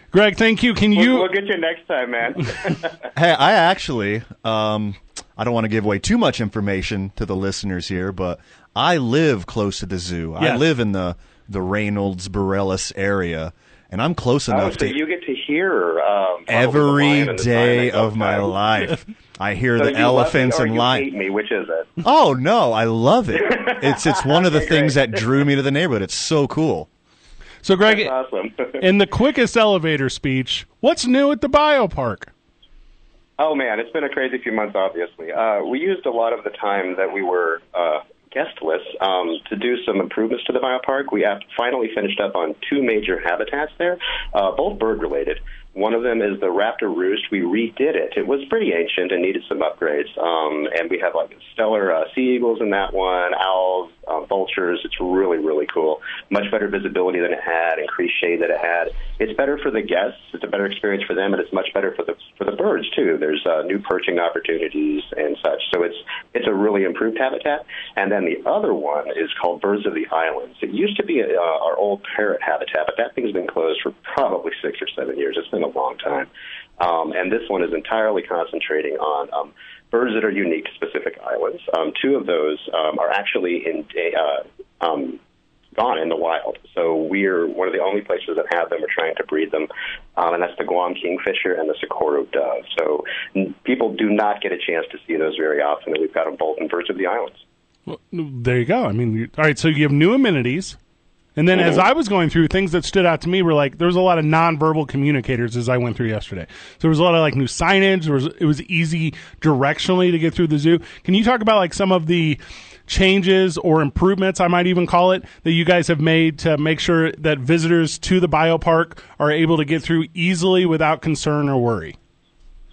Greg, thank you. Can we'll you? get you next time, man. Um, Hey, I actually, um, I don't want to give away too much information to the listeners here, but I live close to the zoo. I Yes. live in the the Reynolds Borellis area, and I'm close oh, enough so to you get to hear um, probably the lion every and the day lion at of one my time. life. I hear So the you elephants love me or and you lions. Hate me, which is it? Oh no, I love it. It's it's one of the things that drew me to the neighborhood. It's so cool. So, Greg, Awesome. in the quickest elevator speech, what's new at the biopark? oh man, it's been a crazy few months. Obviously, uh, we used a lot of the time that we were uh, guestless um, to do some improvements to the biopark. We have finally finished up on two major habitats there, uh, both bird related. One of them is the raptor roost. We redid it. It was pretty ancient and needed some upgrades. Um, and we have like stellar uh, sea eagles in that one, owls, uh, vultures. It's really, really cool. Much better visibility than it had, increased shade that it had. It's better for the guests. It's a better experience for them, and it's much better for the for the birds too. There's uh, new perching opportunities and such. So it's it's a really improved habitat. And then the other one is called Birds of the Islands. It used to be uh, our old parrot habitat, but that thing's been closed for probably six or seven years. It's been a long time. Um, and this one is entirely concentrating on um, birds that are unique to specific islands. Um, two of those um, are actually in uh, um, gone in the wild. So we're one of the only places that have them. We're trying to breed them, um, and that's the Guam kingfisher and the Socorro dove. So n- people do not get a chance to see those very often, and we've got them both in Birds of the Islands. Well, there you go. I mean, you all right. So you have new amenities, and then as I was going through, things that stood out to me were like there was a lot of nonverbal communicators as I went through yesterday. So there was a lot of like new signage. There was it was easy directionally to get through the zoo. Can you talk about like some of the changes or improvements I might even call it that you guys have made to make sure that visitors to the biopark are able to get through easily without concern or worry?